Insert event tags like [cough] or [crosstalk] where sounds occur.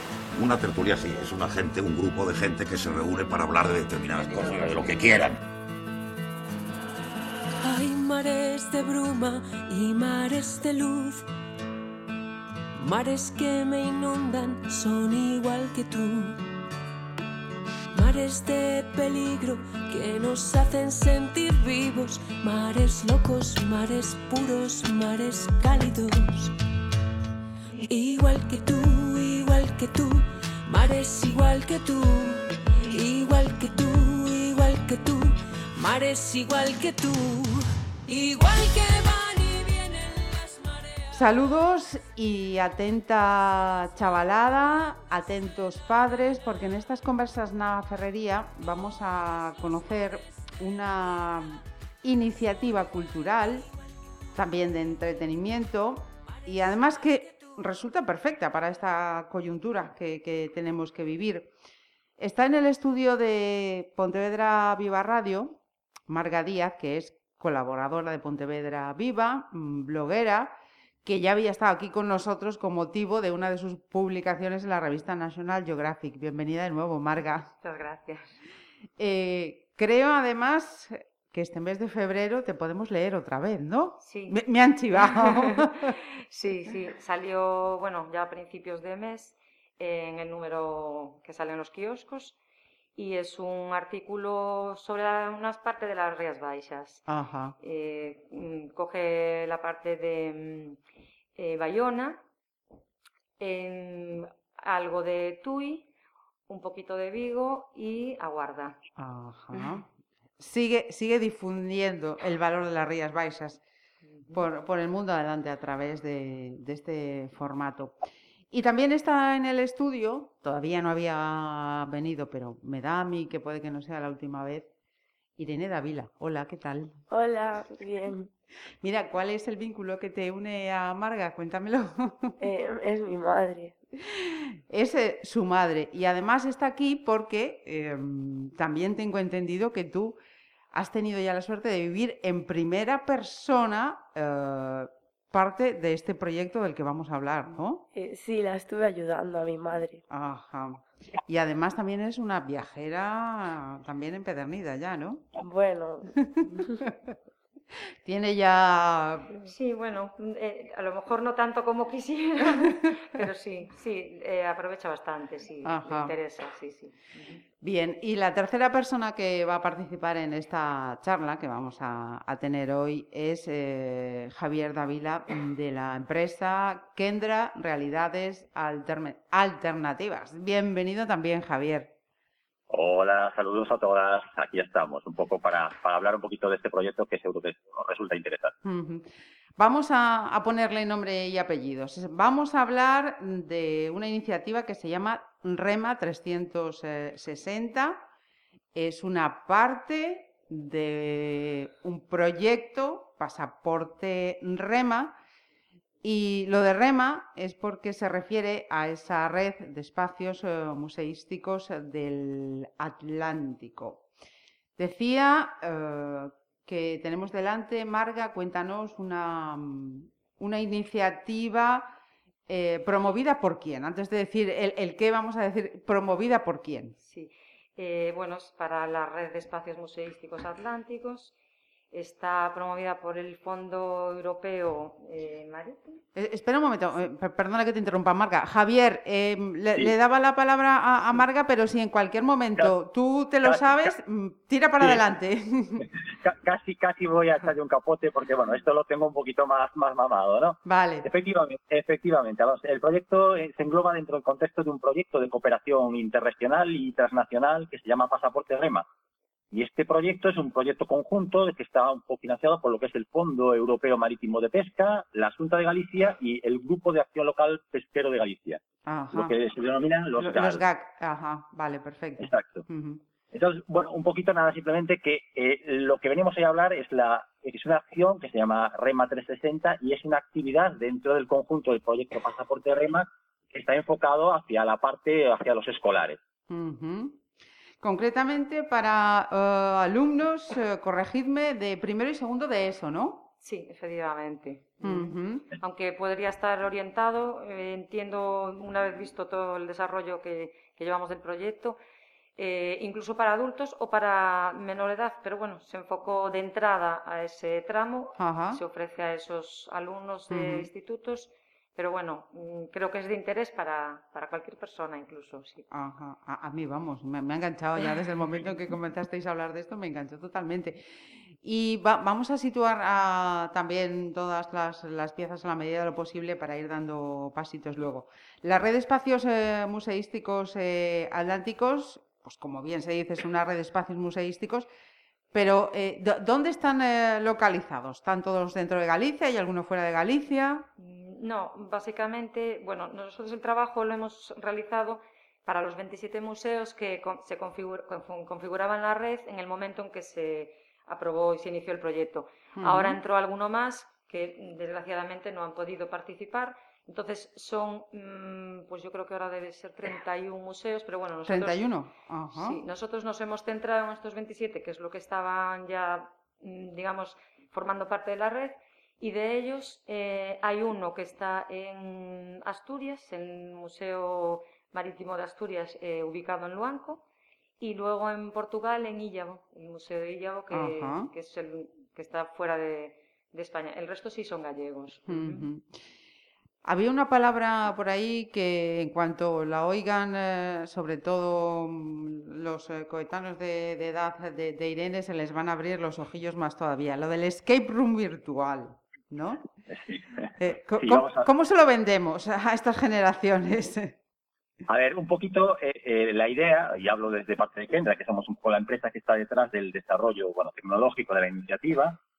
Una tertulia sí, es una gente, un grupo de gente que se reúne para hablar de determinadas cosas, de lo que quieran. Hay mares de bruma y mares de luz. Mares que me inundan son igual que tú. Mares de peligro que nos hacen sentir vivos. Mares locos, mares puros, mares cálidos. Igual que tú, igual que tú. Mares igual que tú. Igual que tú, igual que tú. Mares igual que tú. Igual que van y vienen las mareas. Saludos y atenta chavalada, atentos padres, porque en estas conversas na Ferrería vamos a conocer una iniciativa cultural, también de entretenimiento, y además que resulta perfecta para esta coyuntura que, que tenemos que vivir. Está en el estudio de Pontevedra Viva Radio, Marga Díaz, que es colaboradora de Pontevedra Viva, mm, bloguera, que ya había estado aquí con nosotros con motivo de una de sus publicaciones en la revista National Geographic. Bienvenida de nuevo, Marga. Muchas gracias. Eh, creo además que este mes de febrero te podemos leer otra vez, ¿no? Sí. Me, me han chivado. [laughs] Sí, sí, salió, bueno, ya a principios de mes en el número que sale en los kioscos y es un artículo sobre unas partes de las Rías Baixas. Ajá. Eh, mm, coge la parte de mm, eh, Bayona, algo de Tui, un poquito de Vigo y Aguarda. Ajá. [laughs] Sigue, sigue difundiendo el valor de las Rías Baixas por, por el mundo adelante a través de, de este formato. Y también está en el estudio, todavía no había venido, pero me da a mí que puede que no sea la última vez, Irene Davila. Hola, ¿qué tal? Hola, bien. [laughs] Mira, ¿cuál es el vínculo que te une a Marga? Cuéntamelo. [laughs] Eh, es mi madre. Es eh, su madre y además está aquí porque eh, también tengo entendido que tú has tenido ya la suerte de vivir en primera persona eh, parte de este proyecto del que vamos a hablar, ¿no? Eh, sí, la estuve ayudando a mi madre. Ajá. Y además también es una viajera también empedernida ya, ¿no? Bueno, [laughs] Tiene ya... Sí, bueno, eh, a lo mejor no tanto como quisiera, [laughs] pero sí, sí, eh, aprovecha bastante, sí, Ajá. interesa, sí, sí. Bien, y la tercera persona que va a participar en esta charla que vamos a, a tener hoy es eh, Javier Davila de la empresa Kendra Realidades Alternativas. Bienvenido también, Javier. Hola, saludos a todas. Aquí estamos, un poco para, hablar un poquito de este proyecto que seguro que os resulta interesante. Vamos a ponerle nombre y apellidos. Vamos a hablar de una iniciativa que se llama REMA 360. Es una parte de un proyecto, Pasaporte REMA, y lo de REMA es porque se refiere a esa red de espacios eh, museísticos del Atlántico. Decía eh, que tenemos delante, Marga, cuéntanos una, mm, una iniciativa eh, promovida por quién. Antes de decir el, qué, vamos a decir promovida por quién. Sí, bueno, es para la red de espacios museísticos atlánticos. Está promovida por el Fondo Europeo eh, Marítimo. Eh, espera un momento, eh, per- perdona que te interrumpa, Marga. Javier, eh, le, Sí. le daba la palabra a, a Marga, pero si en cualquier momento tú te lo casi, sabes, mm, tira para Sí. adelante. [laughs] Ca- casi, casi voy a echarle un capote porque, bueno, esto lo tengo un poquito más, más mamado, ¿no? vale. Efectivamente, efectivamente. Vamos, el proyecto eh, se engloba dentro del contexto de un proyecto de cooperación interregional y transnacional que se llama Pasaporte REMA. Y este proyecto es un proyecto conjunto que está un poco financiado por lo que es el Fondo Europeo Marítimo de Pesca, la Junta de Galicia y el Grupo de Acción Local Pesquero de Galicia, Ajá. lo que se denominan los Lo- GAL. los GAC. Ajá, vale, perfecto. Exacto. Entonces, bueno, un poquito nada, simplemente que eh, lo que venimos hoy a hablar es, la, es una acción que se llama REMA 360 y es una actividad dentro del conjunto del proyecto Pasaporte REMA que está enfocado hacia la parte, hacia los escolares. Ujú. Concretamente para eh, alumnos, eh, corregidme, de primero y segundo de eso, ¿no? Sí, efectivamente. Aunque podría estar orientado, eh, entiendo, una vez visto todo el desarrollo que, que llevamos del proyecto, eh, incluso para adultos o para menor edad, pero bueno, se enfocó de entrada a ese tramo, Ajá. se ofrece a esos alumnos de institutos, pero bueno, mm, creo que es de interés para, para cualquier persona incluso, sí. Ajá, a, a mí vamos, me, me ha enganchado ya desde el momento en que [laughs] comenzasteis a hablar de esto, me enganchó totalmente. Y va- vamos a situar ah, también todas las, las piezas a la medida de lo posible para ir dando pasitos luego. La red de espacios eh, museísticos eh, atlánticos, pues como bien se dice, es una red de espacios museísticos, pero eh, ¿dó- ¿dónde están eh, localizados? ¿Están todos dentro de Galicia y alguno fuera de Galicia? No, básicamente, bueno, nosotros el trabajo lo hemos realizado para los 27 museos que se configuraban la red en el momento en que se aprobó y se inició el proyecto. Ahora entró alguno más que desgraciadamente no han podido participar. Entonces son, mm, pues yo creo que ahora debe ser 31 museos, pero bueno, nosotros, 31. Ajá. sí, nosotros nos hemos centrado en estos 27, que es lo que estaban ya, mm, digamos, formando parte de la red. Y de ellos eh, hay uno que está en Asturias, en el Museo Marítimo de Asturias, eh, ubicado en Luanco, y luego en Portugal, en Íllavo, el Museo de Íllavo, que, Ajá. que es el que está fuera de, de España. El resto sí son gallegos. Había una palabra por ahí que en cuanto la oigan, eh, sobre todo mm, los eh, coetáneos de, de edad de, de Irene, se les van a abrir los ojillos más todavía. Lo del escape room virtual, ¿no? [laughs] Eh, Sí, ¿cómo, vamos a- cómo se lo vendemos a estas generaciones? A ver, un poquito eh, eh, la idea, y hablo desde parte de Kendra, que somos un poco la empresa que está detrás del desarrollo bueno, tecnológico de la iniciativa,